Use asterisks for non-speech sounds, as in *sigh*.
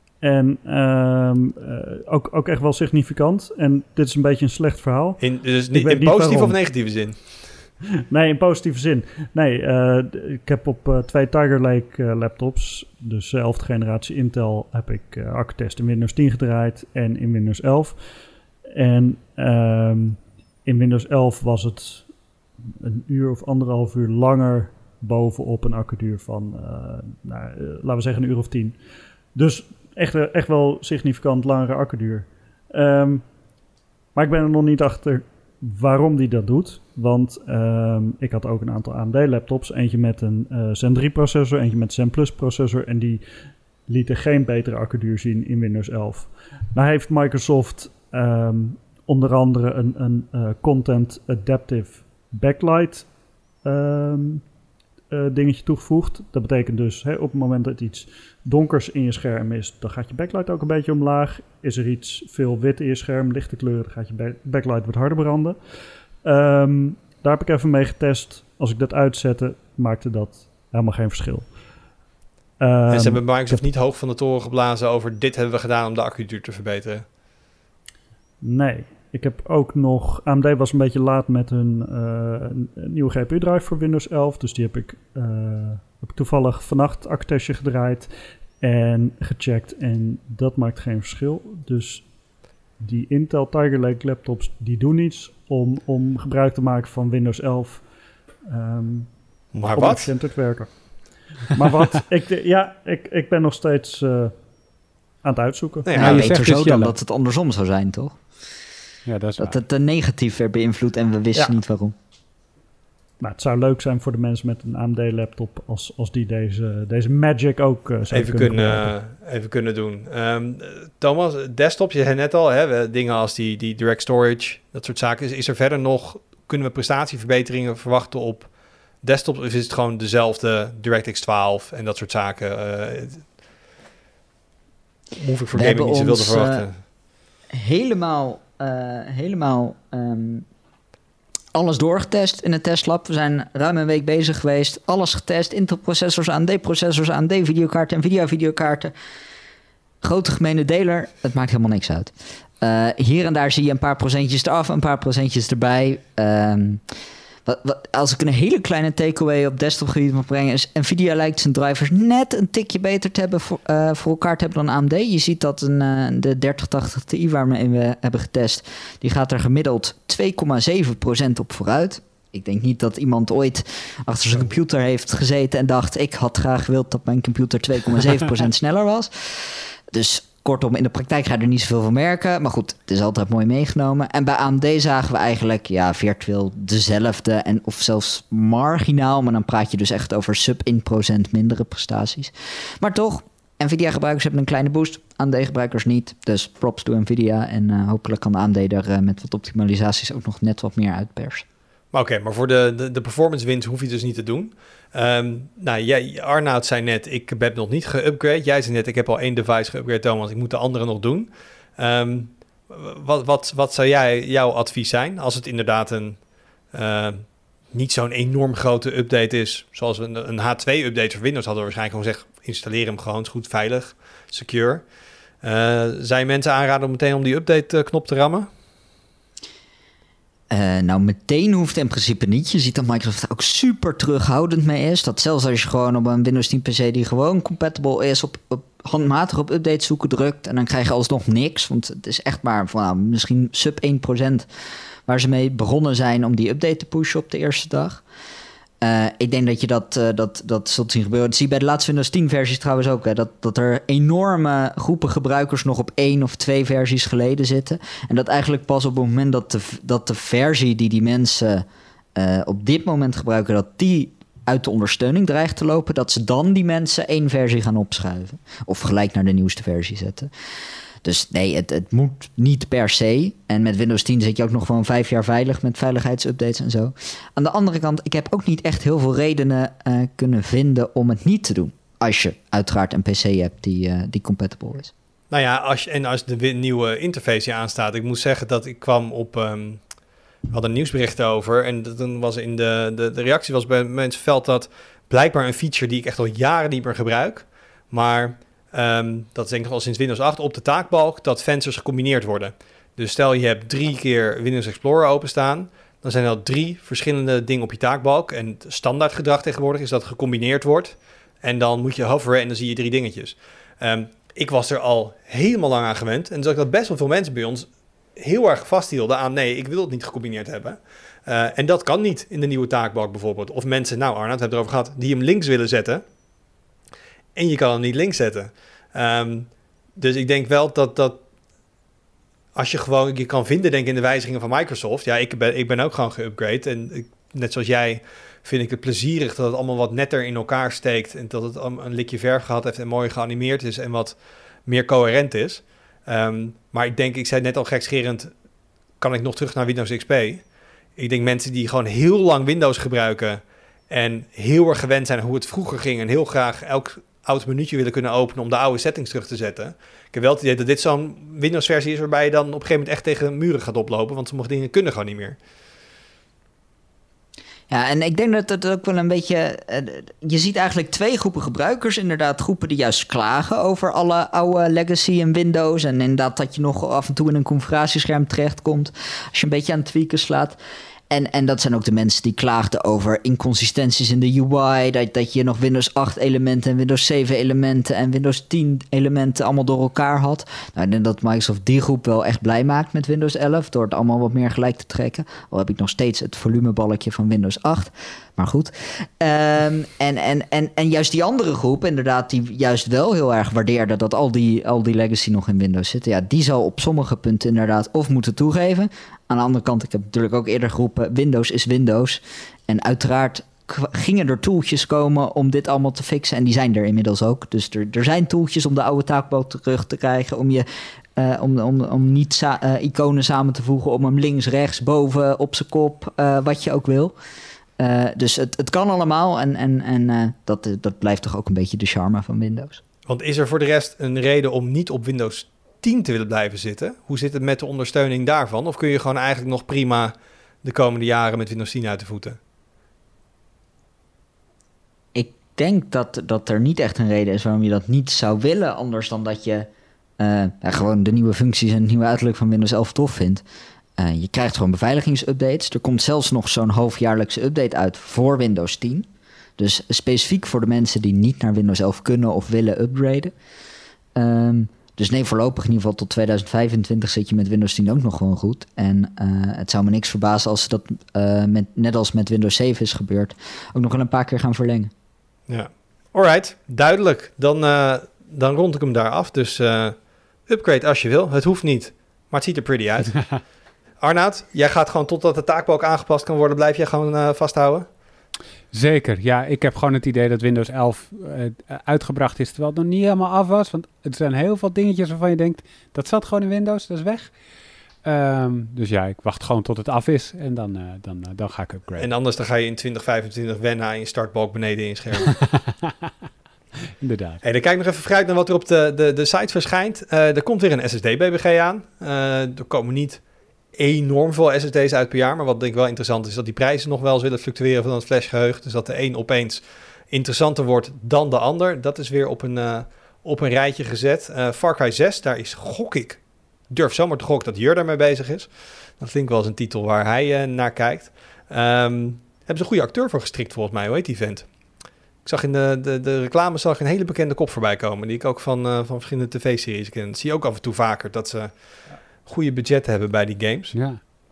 En uh, ook, ook echt wel significant. En dit is een beetje een slecht verhaal. In, dus niet, in positieve of negatieve zin? *laughs* nee, in positieve zin. Nee, uh, ik heb op uh, twee Tiger Lake uh, laptops, dus 11e generatie Intel, heb ik Accutest in Windows 10 gedraaid en in Windows 11. En um, in Windows 11 was het een uur of anderhalf uur langer bovenop een accuduur van, nou, laten we zeggen, een uur of tien. Dus echt, echt wel significant langere accuduur. Um, maar ik ben er nog niet achter waarom die dat doet. Want um, ik had ook een aantal AMD-laptops. Eentje met een uh, Zen 3-processor, eentje met Zen Plus-processor. En die lieten geen betere accuduur zien in Windows 11. Nou heeft Microsoft um, onder andere een, een uh, Content Adaptive Backlight um, uh, dingetje toegevoegd. Dat betekent dus op het moment dat iets donkers in je scherm is, dan gaat je backlight ook een beetje omlaag. Is er iets veel wit in je scherm, lichte kleuren, dan gaat je backlight wat harder branden. Um, daar heb ik even mee getest. Als ik dat uitzette, maakte dat helemaal geen verschil. Um, en ze hebben Microsoft niet hoog van de toren geblazen over dit hebben we gedaan om de accu-duur te verbeteren? Nee, ik heb ook nog... AMD was een beetje laat met hun uh, nieuwe GPU-drive voor Windows 11. Dus die heb ik, uh, heb ik toevallig vannacht accutestje gedraaid en gecheckt. En dat maakt geen verschil. Dus die Intel Tiger Lake laptops, die doen iets om, om gebruik te maken van Windows 11. Um, ehm, maar om wat? te werken. maar wat? *laughs* Ik, ja, ik, ik ben nog steeds uh, aan het uitzoeken. Nee, ja, je weet er zo dan dat het andersom zou zijn, toch? Ja, dat, is dat het negatief werd beïnvloed en we wisten niet waarom. Maar het zou leuk zijn voor de mensen met een AMD-laptop als, als die deze, deze Magic ook uh, even kunnen, even kunnen doen. Um, Thomas, desktop, je zei net al, hè, dingen als die, die direct storage, dat soort zaken. Is, is er verder nog, kunnen we prestatieverbeteringen verwachten op desktop? Of is het gewoon dezelfde DirectX 12 en dat soort zaken? Uh, hoef ik voor gaming niet zoveel te verwachten. helemaal, helemaal ehm, alles doorgetest in het testlab. We zijn ruim een week bezig geweest. Alles getest. Intel-processors, AMD-processors, AMD-videokaarten, Nvidia-videokaarten. Grote gemene deler, het maakt helemaal niks uit. Uh, hier en daar zie je een paar procentjes eraf, een paar procentjes erbij. Um, wat, wat, als ik een hele kleine takeaway op desktopgebied mag brengen, is Nvidia lijkt zijn drivers net een tikje beter te hebben voor, uh, voor elkaar te hebben dan AMD. Je ziet dat een, uh, de 3080 Ti waar we hebben getest, die gaat er gemiddeld 2,7% op vooruit. Ik denk niet dat iemand ooit achter zijn computer heeft gezeten en dacht: ik had graag gewild dat mijn computer 2,7% *laughs* sneller was. Dus kortom, in de praktijk ga je er niet zoveel van merken. Maar goed, het is altijd mooi meegenomen. En bij AMD zagen we eigenlijk ja, virtueel dezelfde. En, of zelfs marginaal. Maar dan praat je dus echt over sub 1% mindere prestaties. Maar toch, Nvidia-gebruikers hebben een kleine boost. AMD-gebruikers niet. Dus props to Nvidia. En uh, hopelijk kan AMD er uh, met wat optimalisaties ook nog net wat meer uitpersen. Maar oké, maar voor de, de, de performance wins hoef je dus niet te doen. Um, nou, jij, Arnoud zei net, ik heb nog niet geupgrade. Jij zei net, ik heb al één device geupgrade, Thomas. Ik moet de andere nog doen. Um, wat, wat, wat zou jij, jouw advies zijn als het inderdaad een... Uh, niet zo'n enorm grote update is, zoals een, een H2-update voor Windows hadden we waarschijnlijk gewoon gezegd, installeer hem gewoon, is goed, veilig, secure. Uh, zijn mensen aanraden om meteen om die update-knop te rammen? Uh, nou, meteen hoeft in principe niet. Je ziet dat Microsoft ook super terughoudend mee is. Dat zelfs als je gewoon op een Windows 10 PC die gewoon compatible is, op, op handmatig op update zoeken drukt. En dan krijg je alsnog niks. Want het is echt maar van nou, misschien sub 1% waar ze mee begonnen zijn om die update te pushen op de eerste dag. Uh, ik denk dat je dat, uh, dat, dat zult zien gebeuren. Zie je bij de laatste Windows 10 versies trouwens ook. Hè, dat, dat er enorme groepen gebruikers nog op één of twee versies geleden zitten. En dat eigenlijk pas op het moment dat de, dat de versie die die mensen uh, op dit moment gebruiken, dat die uit de ondersteuning dreigt te lopen, dat ze dan die mensen één versie gaan opschuiven. Of gelijk naar de nieuwste versie zetten. Dus nee, het, het moet niet per se. En met Windows 10 zit je ook nog gewoon vijf jaar veilig met veiligheidsupdates en zo. Aan de andere kant, ik heb ook niet echt heel veel redenen uh, kunnen vinden om het niet te doen. Als je uiteraard een PC hebt die, uh, die compatible is. Nou ja, als en als de nieuwe interface hier aanstaat. Ik moet zeggen dat ik kwam op... Um, we hadden nieuwsberichten over. En toen was in de, de, de reactie was bij mensen veld dat blijkbaar een feature die ik echt al jaren niet meer gebruik. Maar Um, dat is denk ik al sinds Windows 8 op de taakbalk dat vensters gecombineerd worden. Dus stel je hebt drie keer Windows Explorer openstaan, dan zijn er drie verschillende dingen op je taakbalk. En het standaard gedrag tegenwoordig is dat het gecombineerd wordt. En dan moet je hoveren en dan zie je drie dingetjes. Um, ik was er al helemaal lang aan gewend. En ik dat best wel veel mensen bij ons heel erg vasthielden aan nee, ik wil het niet gecombineerd hebben. Uh, en dat kan niet in de nieuwe taakbalk bijvoorbeeld. Of mensen, nou Arnoud, hebben erover gehad, die hem links willen zetten en je kan hem niet links zetten. Um, dus ik denk wel dat dat als je gewoon je kan vinden, denk ik, in de wijzigingen van Microsoft. Ja, ik ben, ik ben ook gewoon geüpgrade. En net zoals jij vind ik het plezierig dat het allemaal wat netter in elkaar steekt. En dat het een likje verf gehad heeft en mooi geanimeerd is en wat meer coherent is. Um, maar ik denk, ik zei net al gekscherend, kan ik nog terug naar Windows XP. Ik denk mensen die gewoon heel lang Windows gebruiken en heel erg gewend zijn hoe het vroeger ging en heel graag elk oud minuutje willen kunnen openen om de oude settings terug te zetten. Ik heb wel het idee dat dit zo'n Windows-versie is waarbij je dan op een gegeven moment echt tegen muren gaat oplopen, want sommige dingen kunnen gewoon niet meer. Ja, en ik denk dat het ook wel een beetje. Eh, je ziet eigenlijk twee groepen gebruikers. Inderdaad, groepen die juist klagen over alle oude legacy en Windows. En inderdaad, dat je nog af en toe in een configuratiescherm terechtkomt. Als je een beetje aan het tweaken slaat. En, en dat zijn ook de mensen die klaagden over inconsistenties in de UI. Dat, dat je nog Windows 8 elementen en Windows 7 elementen en Windows 10 elementen allemaal door elkaar had. Nou, dat Microsoft die groep wel echt blij maakt met Windows 11. Door het allemaal wat meer gelijk te trekken. Al heb ik nog steeds het volumebalkje van Windows 8. Maar goed. Um, en, en, en, en juist die andere groep, inderdaad, die juist wel heel erg waardeerde dat al die, al die legacy nog in Windows zitten. Ja, die zal op sommige punten inderdaad of moeten toegeven. Aan de andere kant, ik heb natuurlijk ook eerder geroepen, Windows is Windows. En uiteraard gingen er tooltjes komen om dit allemaal te fixen. En die zijn er inmiddels ook. Dus er, er zijn tooltjes om de oude taakbal terug te krijgen. Om je uh, om, om, om niet uh, iconen samen te voegen. Om hem links, rechts, boven, op zijn kop. Uh, wat je ook wil. dus het, het kan allemaal. En, en, en dat, dat blijft toch ook een beetje de charme van Windows. Want is er voor de rest een reden om niet op Windows 10 te willen blijven zitten? Hoe zit het met de ondersteuning daarvan? Of kun je gewoon eigenlijk nog prima de komende jaren met Windows 10 uit de voeten? Ik denk dat, dat er niet echt een reden is waarom je dat niet zou willen, anders dan dat je uh, gewoon de nieuwe functies en het nieuwe uiterlijk van Windows 11 tof vindt. Uh, je krijgt gewoon beveiligingsupdates. Er komt zelfs nog zo'n halfjaarlijkse update uit voor Windows 10. Dus specifiek voor de mensen die niet naar Windows 11 kunnen of willen upgraden. Um, dus nee, voorlopig in ieder geval tot 2025 zit je met Windows 10 ook nog gewoon goed. En uh, het zou me niks verbazen als ze dat uh, met, net als met Windows 7 is gebeurd, ook nog wel een paar keer gaan verlengen. Ja, alright, duidelijk. Dan, uh, dan rond ik hem daar af. Dus upgrade als je wil. Het hoeft niet, maar het ziet er pretty uit. *laughs* Arnaud, jij gaat gewoon totdat de taakbalk aangepast kan worden, blijf jij gewoon vasthouden? Zeker, ja. Ik heb gewoon het idee dat Windows 11 uh, uitgebracht is, terwijl het nog niet helemaal af was. Want het zijn heel veel dingetjes waarvan je denkt, dat zat gewoon in Windows, dat is weg. Um, dus ja, ik wacht gewoon tot het af is en dan, uh, dan, uh, dan ga ik upgraden. En anders dan ga je in 2025 wennen aan je startbalk beneden inschermen. *laughs* Inderdaad. Hey, dan kijk ik nog even vooruit naar wat er op de, de, de site verschijnt. er komt weer een SSD-BBG aan. er komen niet enorm veel SSD's uit per jaar. Maar wat denk ik wel interessant is, dat die prijzen nog wel eens willen fluctueren van het flashgeheugen. Dus dat de een opeens interessanter wordt dan de ander. Dat is weer op een, uh, op een rijtje gezet. Uh, Far Cry 6, daar is gok ik. Durf zomaar te gokken dat Jur daarmee bezig is. Dat vind ik wel eens een titel waar hij uh, naar kijkt. Um, hebben ze een goede acteur voor gestrikt volgens mij. Hoe heet die vent? Ik zag in de, de, de reclame zag een hele bekende kop voorbij komen. Die ik ook van, van verschillende tv-series ken. Dat zie je ook af en toe vaker. Dat ze goede budget hebben bij die games. Ja.